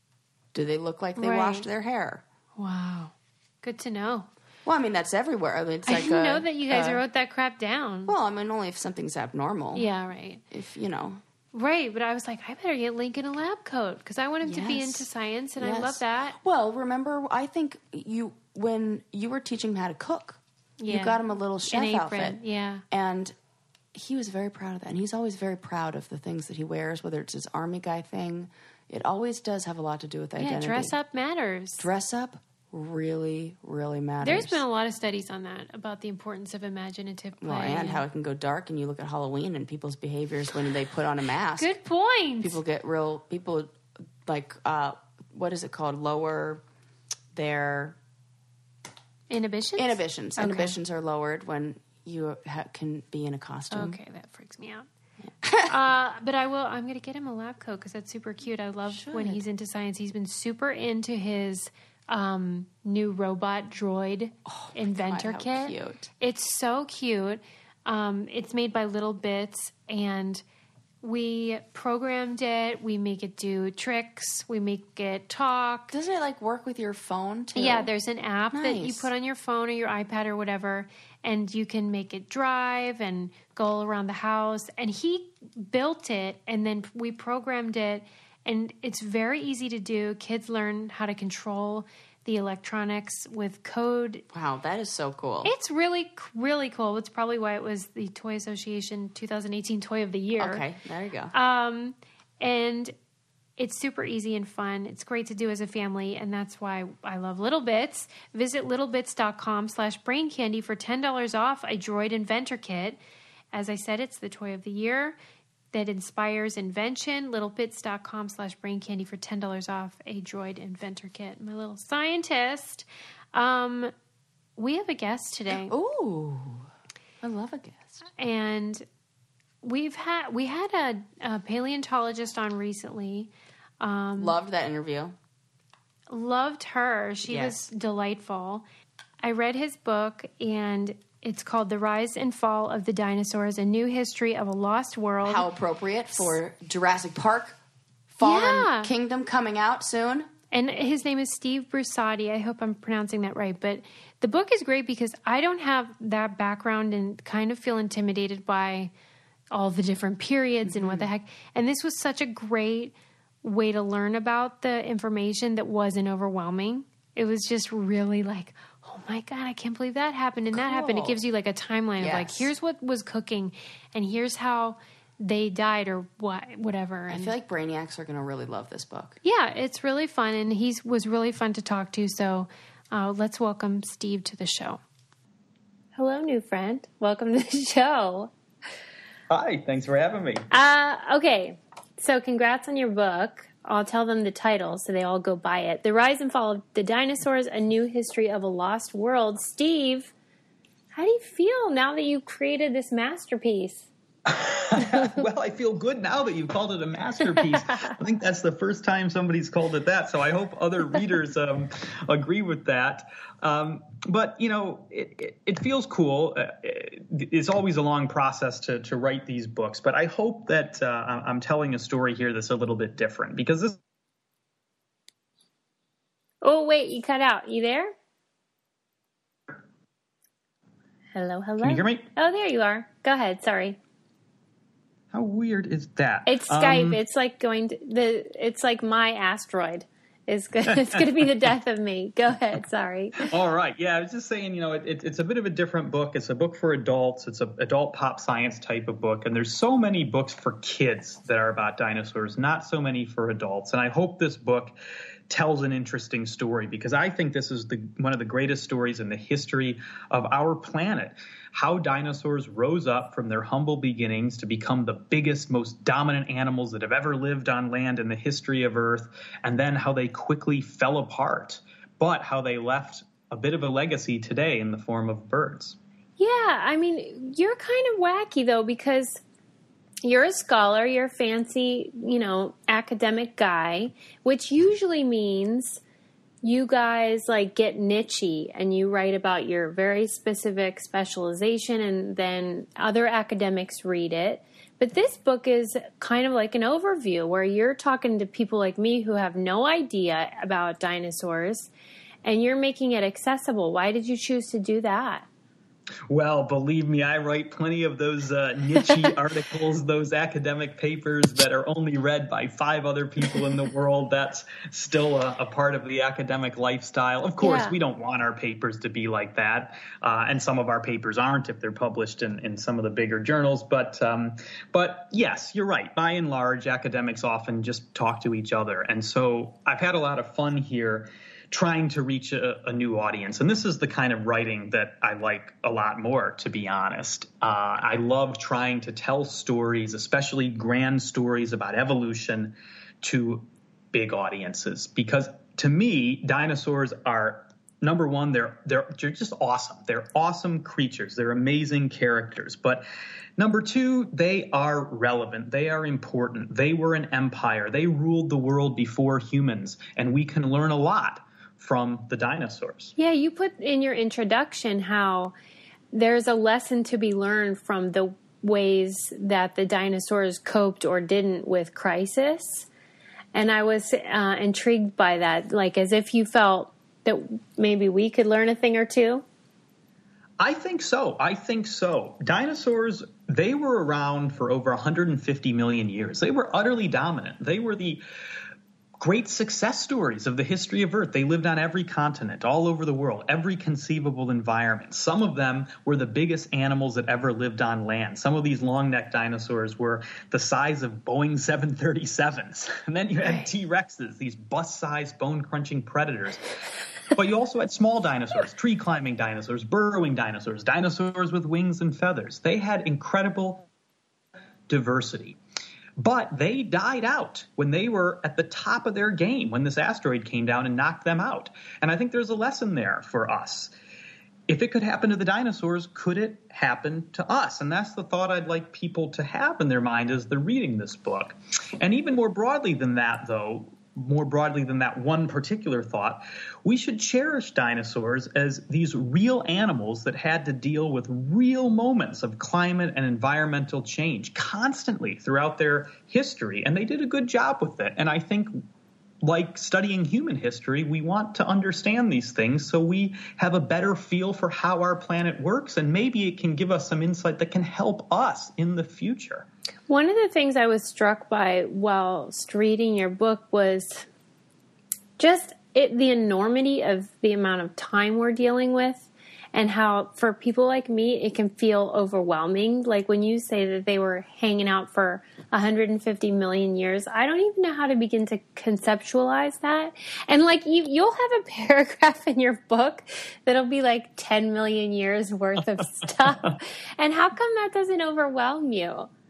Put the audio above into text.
Do they look like they Right. washed their hair? wow. Good to know. Well, I mean, that's everywhere. I mean, it's I like didn't a- know that you guys uh, wrote that crap down. Well, I mean, only if something's abnormal. yeah, right. If, you know. Right, but I was like, I better get Lincoln a lab coat because I want him to be into science, and I love that. Well, remember, I think you, when you were teaching him how to cook, Yeah. you got him a little chef outfit. yeah. And he was very proud of that. And he's always very proud of the things that he wears, whether it's his army guy thing. It always does have a lot to do with identity. Yeah, dress up matters. Dress up really, really matters. There's been a lot of studies on that about the importance of imaginative play. well, and how it can go dark, and you look at Halloween and people's behaviors when they put on a mask. Good point. People get real. People like uh, what is it called? Lower their Inhibitions? Inhibitions. Okay. Inhibitions are lowered when you ha- can be in a costume. Okay, that freaks me out. uh, but I will. I'm going to get him a lab coat because that's super cute. I love when he's into science. He's been super into his um, new robot droid inventor God, kit. cute. It's so cute. Um, it's made by Little Bits, and we programmed it. We make it do tricks. We make it talk. Doesn't it like work with your phone too? Yeah, there's an app that you put on your phone or your iPad or whatever, and you can make it drive and go around the house. And he built it, and then we programmed it, and it's very easy to do. Kids learn how to control the electronics with code. Wow, that is so cool. It's really, really cool. It's probably why it was the Toy Association 2018 Toy of the Year. okay, there you go. Um, and it's super easy and fun. It's great to do as a family, and that's why I love Little Bits. Visit littlebits.com slash brain candy for $10 off a Droid Inventor Kit. As I said, it's the toy of the year that inspires invention. Littlebits.com slash brain candy for $10 off a Droid Inventor Kit. My little scientist. Um, we have a guest today. Ooh, I love a guest. and we've had we had a, a paleontologist on recently Um, Loved that interview. loved her she Yes. was delightful i read his book and it's called the rise and fall of the dinosaurs a new history of a lost world How appropriate for Jurassic Park, Fallen Yeah. Kingdom coming out soon. and his name is Steve Brusatte. I hope I'm pronouncing that right. But the book is great because I don't have that background and kind of feel intimidated by all the different periods and what the heck. And this was such a great way to learn about the information that wasn't overwhelming. It was just really like, oh my God, I can't believe that happened and that happened. It gives you like a timeline of like, here's what was cooking and here's how they died or what, whatever. I feel like Brainiacs are going to really love this book. yeah, it's really fun, and he was really fun to talk to. So uh, let's welcome Steve to the show. Hello, new friend. Welcome to the show. Hi, thanks for having me. Uh, okay, so congrats on your book. I'll tell them the title so they all go buy it. The Rise and Fall of the Dinosaurs A New History of a Lost World. Steve, how do you feel now that you created this masterpiece? well, I feel good now that you've called it a masterpiece. I think that's the first time somebody's called it that. So I hope other readers um, agree with that. Um, but you know, it, it, it feels cool. Uh, it- it's always a long process to to write these books, but I hope that uh, I'm I'm telling a story here that's a little bit different because this Oh, wait, you cut out. You there? Hello, hello. Can you hear me? Oh, there you are. Go ahead. Sorry. How weird is that? It's Skype. Um, it's like going to the. It's like my asteroid. Is go- it's going to be the death of me. Go ahead. Sorry. All right. Yeah, I was just saying, you know, it, it, it's a bit of a different book. It's a book for adults. It's a adult pop science type of book, and there's so many books for kids that are about dinosaurs, not so many for adults. And I hope this book tells an interesting story because I think this is the one of the greatest stories in the history of our planet. How dinosaurs rose up from their humble beginnings to become the biggest, most dominant animals that have ever lived on land in the history of Earth, and then how they quickly fell apart, but how they left a bit of a legacy today in the form of birds. Yeah, I mean, you're kind of wacky though because you're a scholar, you're a fancy, you know, academic guy, which usually means you guys like get nichey and you write about your very specific specialization and then other academics read it. But this book is kind of like an overview where you're talking to people like me who have no idea about dinosaurs and you're making it accessible. Why did you choose to do that? Well, believe me, I write plenty of those uh, niche articles, those academic papers that are only read by five other people in the world. That's still a, a part of the academic lifestyle. Of course, Yeah. we don't want our papers to be like that, uh, and some of our papers aren't if they're published in, in some of the bigger journals. But um, but yes, you're right. By and large, academics often just talk to each other, and so I've had a lot of fun here trying to reach a, a new audience. And this is the kind of writing that I like a lot more, to be honest. Uh, I love trying to tell stories, especially grand stories about evolution, to big audiences because to me, dinosaurs are number one, they're, they're they're just awesome. They're awesome creatures. They're amazing characters. But number two, they are relevant. They are important. They were an empire. They ruled the world before humans, and we can learn a lot from the dinosaurs. Yeah, you put in your introduction how there's a lesson to be learned from the ways that the dinosaurs coped or didn't with crisis. And I was uh, intrigued by that, like as if you felt that maybe we could learn a thing or two. I think so. I think so. Dinosaurs, they were around for over 150 million years. They were utterly dominant. They were the great success stories of the history of Earth. They lived on every continent, all over the world, every conceivable environment. Some of them were the biggest animals that ever lived on land. Some of these long necked dinosaurs were the size of Boeing 737s. And then you had T Rexes, these bus sized, bone crunching predators. but you also had small dinosaurs, tree climbing dinosaurs, burrowing dinosaurs, dinosaurs with wings and feathers. They had incredible diversity. But they died out when they were at the top of their game when this asteroid came down and knocked them out. And I think there's a lesson there for us. If it could happen to the dinosaurs, could it happen to us? And that's the thought I'd like people to have in their mind as they're reading this book. And even more broadly than that, though, more broadly than that one particular thought, we should cherish dinosaurs as these real animals that had to deal with real moments of climate and environmental change constantly throughout their history. And they did a good job with it. And I think like studying human history, we want to understand these things so we have a better feel for how our planet works, and maybe it can give us some insight that can help us in the future. One of the things I was struck by whilst reading your book was just it, the enormity of the amount of time we're dealing with and how for people like me it can feel overwhelming like when you say that they were hanging out for 150 million years i don't even know how to begin to conceptualize that and like you you'll have a paragraph in your book that'll be like 10 million years worth of stuff and how come that doesn't overwhelm you